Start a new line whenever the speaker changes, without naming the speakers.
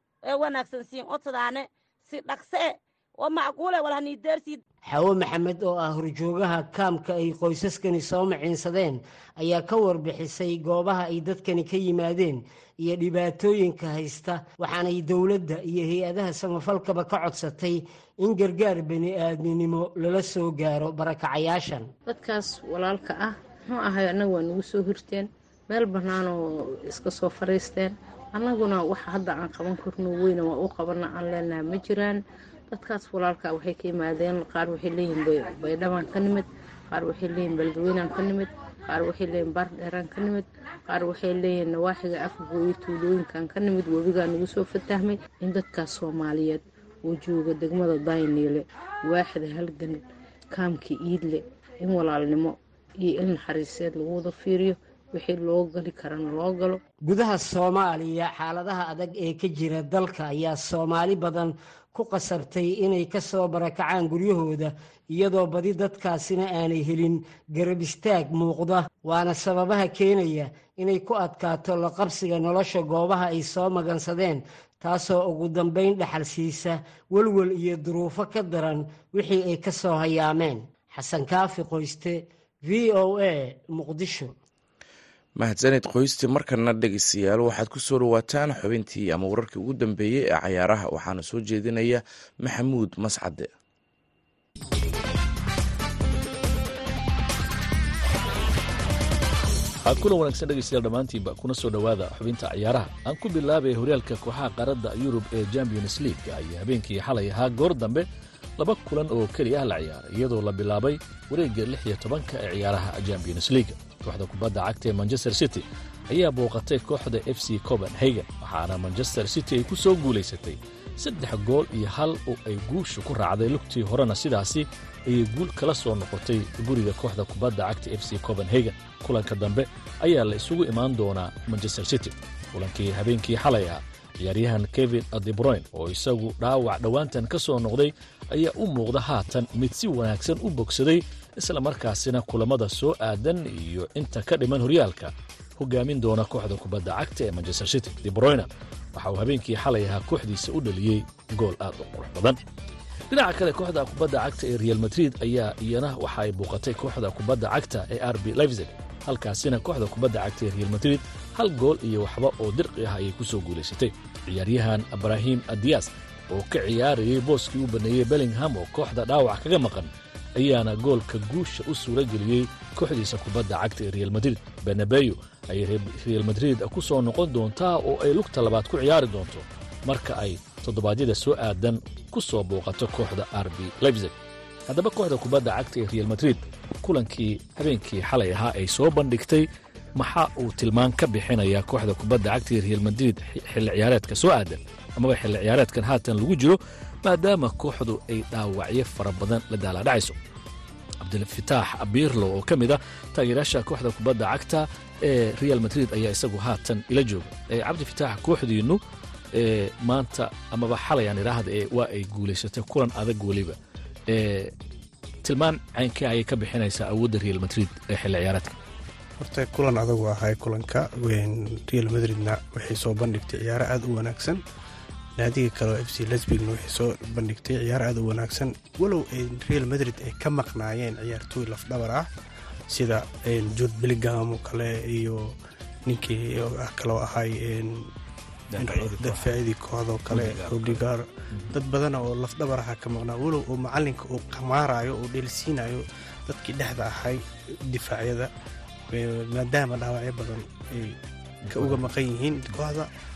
ee wanaagsan siin odsadaane si dhaqse e oo macquule walhaniideersii
xawo maxamed oo ah horjoogaha kaamka ay qoysaskani soo maciinsadeen ayaa ka warbixisay goobaha ay dadkani ka yimaadeen iyo dhibaatooyinka haysta waxaanay dowladda iyo hay'adaha samafalkaba ka codsatay in gargaar bani aadminimo lala soo gaaro barakacayaashan
dadkaas walaalka ah muxuu ahay annaga waa nagu soo hirteen meel bannaanoo iska soo fariisteen. Annaguna waxa hadda aan qaban karno weyna waa u qabana aan leenaha ma jiraan. Dadkaas walaalka waxay ka yimaadeen qaar waxay leeyihiin baydhabaan ka nimid. Qaar waxay leeyihiin beledweynaan ka nimid. Qaar waxay leeyihiin baardheeraan ka nimid. Qaar waxay leeyihiin nawaaxiga afgooyo tuulooyinkan ka nimid. Webigaa nagu soo fatahmay in dadkaas soomaaliyeed oo jooga degmada dayniile waaxda halgan kaamka iidle in walaalnimo iyo il naxariiseed lagu wada fiiriyo wixii loo gali karana loo galo.
Gudaha soomaaliya xaaladaha adag ee ka jira dalka ayaa soomaali badan ku qasabtay inay ka soo barakacaan guryahooda iyadoo badi dadkaasina aanay helin garab istaag muuqda. Waana sababaha keenaya inay ku adkaato la qabsiga nolosha goobaha ay soo magansadeen taasoo ugu dambayn dhaxal siisa welwel iyo duruufo ka daran wixii ay ka soo hayaameen. Xasan kaafi qoyste v o a muqdisho
mahadsanid qoysti markana dhegeystayaal waxaad ku soo dhawaataan xubintii ama wararkii ugu dambeeyey ee cayaaraha. Waxaana soo jeedinaya maxamuud mascade.
Aad kula wanaagsan dhegeystayaal dhammaantiinba kuna soo dhowaada xubinta ciyaaraha aan ku bilaabay horyaalka kooxaha qaaradda yurub ee champions leaguea iyo habeenkii xalay ahaa goor dambe laba kulan oo keli ah la ciyaaray iyadoo la bilaabay wareegga lix iyo tobanka ee ciyaaraha champions league. Kooxda kubadda cagta ee manchester city ayaa booqatay kooxda f c copenhagen waxaana manchester city ay ku soo guulaysatay saddex gool iyo hal oo ay guusha ku raacday. Lugtii horena sidaasi ayay guul kala soo noqotay guriga kooxda kubadda cagta f c copenhagen. Kulanka dambe ayaa la isugu imaan doonaa manchester city. Kulankii habeenkii xalay ah ciyaaryahan kevin debroyn oo isagu dhaawac dhowaantan ka soo noqday ayaa u muuqda haatan mid si wanaagsan u bogsaday isla markaasina kulammada soo aadan iyo inta ka dhiman horyaalka. Hogaamin doona kooxda kubadda cagta ee manchester city debroyna waxa uu habeenkii xalay ahaa kooxdiisa u dhaliyey gool aad u qurux badan. Dhinaca kale kooxda kubadda cagta ee real madrid ayaa iyana waxa ay buuqatay kooxda kubadda cagta ee rb leipzig. Halkaasina kooxda kubadda cagta ee real madrid hal gool iyo waxba oo dirqi ah ayay ku soo guulaysatay ciyaaryahan ibrahim adiyas oo ka ciyaarayay booskii u banneeyey bellingham oo kooxda dhaawac kaga maqan ayaana goolka guusha u suura geliyey kooxdiisa kubadda cagta ee real madrid. Benabeyo ayay real madrid ku soo noqon doontaa oo ay lugta labaad ku ciyaari doonto marka ay toddobaadyada soo aadan ku soo booqato kooxda rb leipzig. Haddaba kooxda kubadda cagta ee real madrid kulankii habeenkii xalay ahaa ay soo bandhigtay maxaa uu tilmaan ka bixinayaa kooxda kubadda cagta ee real madrid xilli ciyaareedka soo aadan amaba xilli ciyaareedkan haatan lagu jiro maadaama kooxdu ay dhaawacyo fara badan la daalaadhacayso cabdilfataax biirlo oo ka mid ah taageerayaasha kooxda kubadda cagta ee real madrid ayaa isagu haatan ila jooga. Cabdifitaax kooxdiinnu maanta amaba xalay aan idhaahda waa ay guulaysatay kulan adag weliba. Tilmaan caynkee ayay ka bixinaysaa awoodda real madrid ee xilli ciyaareedka.
Horta kulan adagu ahay kulanka real madridna waxay soo bandhigtay ciyaaro aada u wanaagsan naadiga kaleo f c lesbigna waxay soo bandhigtay ciyaaro aada u wanaagsan. Walow real madrid ay ka maqnaayeen ciyaartooy lafdhabar ah sida juud billingham oo kale iyo ninkii kaloo ahay dafaacidii kooxdoo kale rodigar dad badana oo lafdhabar aha ka maqnaa. Walow oo macalinka uu qamaarayo oo dheelsiinayo dadkii dhexda ahay difaacyada maadaama dhaawacyo badan ay ka uga maqan yihiin kooxda